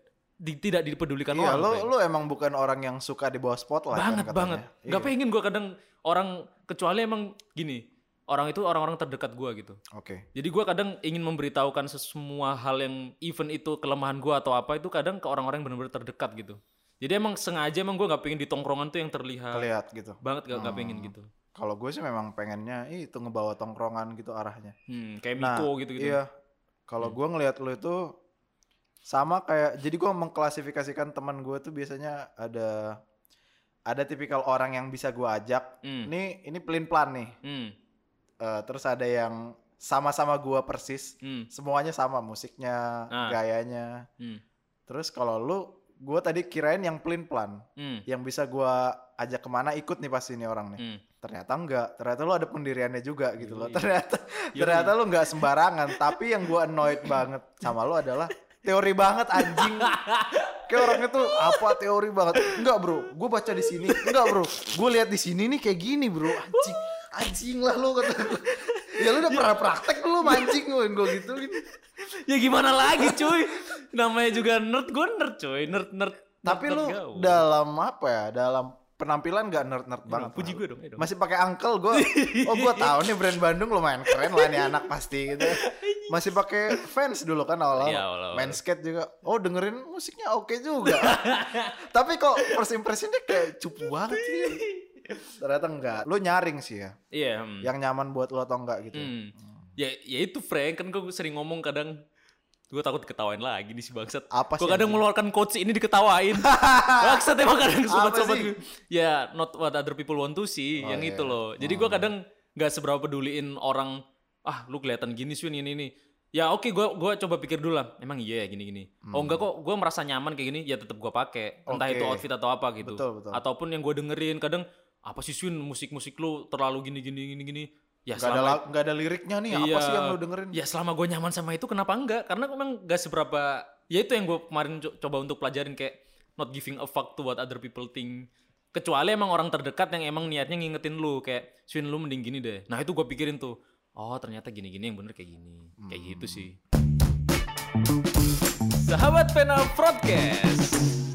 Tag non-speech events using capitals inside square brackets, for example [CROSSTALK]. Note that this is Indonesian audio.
di- tidak dipedulikan [LAUGHS] iya, orang. lu Frank. lu emang bukan orang yang suka di bawah spotlight banget kan, katanya. banget. Gak Iya. pengen gue kadang orang kecuali emang gini orang itu orang-orang terdekat gue gitu. Oke. Jadi gue kadang ingin memberitahukan semua hal yang event itu kelemahan gue atau apa itu kadang ke orang-orang yang benar-benar terdekat gitu. Jadi emang sengaja emang gue nggak pengen di tongkrongan tuh yang terlihat Kelihat gitu. banget gak, nggak pengen gitu. Kalau gue sih memang pengennya "Ih, itu ngebawa tongkrongan gitu arahnya. Hmm, kayak Nah, Miko gitu Hmm. gitu. Iya. Kalau gua ngelihat lu itu sama kayak jadi gua mengklasifikasikan teman gue tuh biasanya ada ada tipikal orang yang bisa gua ajak. Hmm, Ini ini pelin-pelan nih. hmm, Eh, terus ada yang sama-sama gua persis. hmm, Semuanya sama musiknya, Ah. gayanya. hmm, Terus kalau lu gua tadi kirain yang pelin-pelan, hmm, yang bisa gua ajak kemana ikut nih pasti ini orang nih. hmm. Ternyata enggak. Ternyata lu ada pendiriannya juga gitu loh. Yoi. Ternyata Yoi. ternyata lu enggak sembarangan, tapi yang gua annoyed banget sama lu adalah teori banget anjing. Kayak orangnya tuh apa teori banget. Enggak, Bro. Gua baca di sini. Enggak, Bro. Gua lihat di sini nih kayak gini, Bro. Anjing. Anjing lah lu kata gua. Ya lu udah pernah praktek lu mancing gue gitu. Ya gimana lagi cuy? Namanya juga nerd gue nerd cuy nerd nerd. Tapi nerd- lu nerd gaul. dalam apa ya? Dalam penampilan gak nerd-nerd Ya banget. dong, Puji lah. gue dong. ya dong. Masih pakai angkel gue. Oh gue tahu nih brand Bandung lumayan keren lah nih anak pasti gitu. Masih pakai fans dulu kan awal-awal. Iya, awal-awal. Main skate juga. Oh dengerin musiknya oke [LAUGHS] juga. Tapi kok first impressionnya kayak cupu banget [LAUGHS] sih. Ternyata enggak. Lu nyaring sih ya. Iya. hmm. Yang nyaman buat lu atau enggak gitu. Hmm. Ya, ya itu Frank kan gue sering ngomong kadang gue takut ketawain lagi nih si bangsat. Apa sih Gue anjing? kadang mengeluarkan quotes ini [LAUGHS] diketawain. bangsat emang kadang sobat-sobat sih? gue. Ya not what other people want to see Oh, yang iya. itu loh. Jadi gue kadang nggak seberapa peduliin orang ah lu kelihatan gini sih ini ini. Ya oke gue gua coba pikir dulu lah. Emang iya ya gini-gini. Oh enggak kok gue merasa nyaman kayak gini ya tetap gue pakai. Entah itu Hmm. Oke. outfit atau apa gitu. Betul, betul. Ataupun yang gue dengerin kadang apa sih Swin musik-musik lu terlalu gini gini gini gini. Ya Gak ada, selama la- nggak ada liriknya nih. Apa Iya. sih yang lu dengerin? Ya selama gue nyaman sama itu kenapa enggak? Karena memang gak seberapa. Ya itu yang gue kemarin co- coba untuk pelajarin kayak not giving a fuck to what other people think. Kecuali emang orang terdekat yang emang niatnya ngingetin lu kayak Swin lu mending gini deh. Nah itu gue pikirin tuh. Oh ternyata gini-gini yang bener kayak gini. Kayak Hmm. gitu sih. Sahabat Pena Broadcast.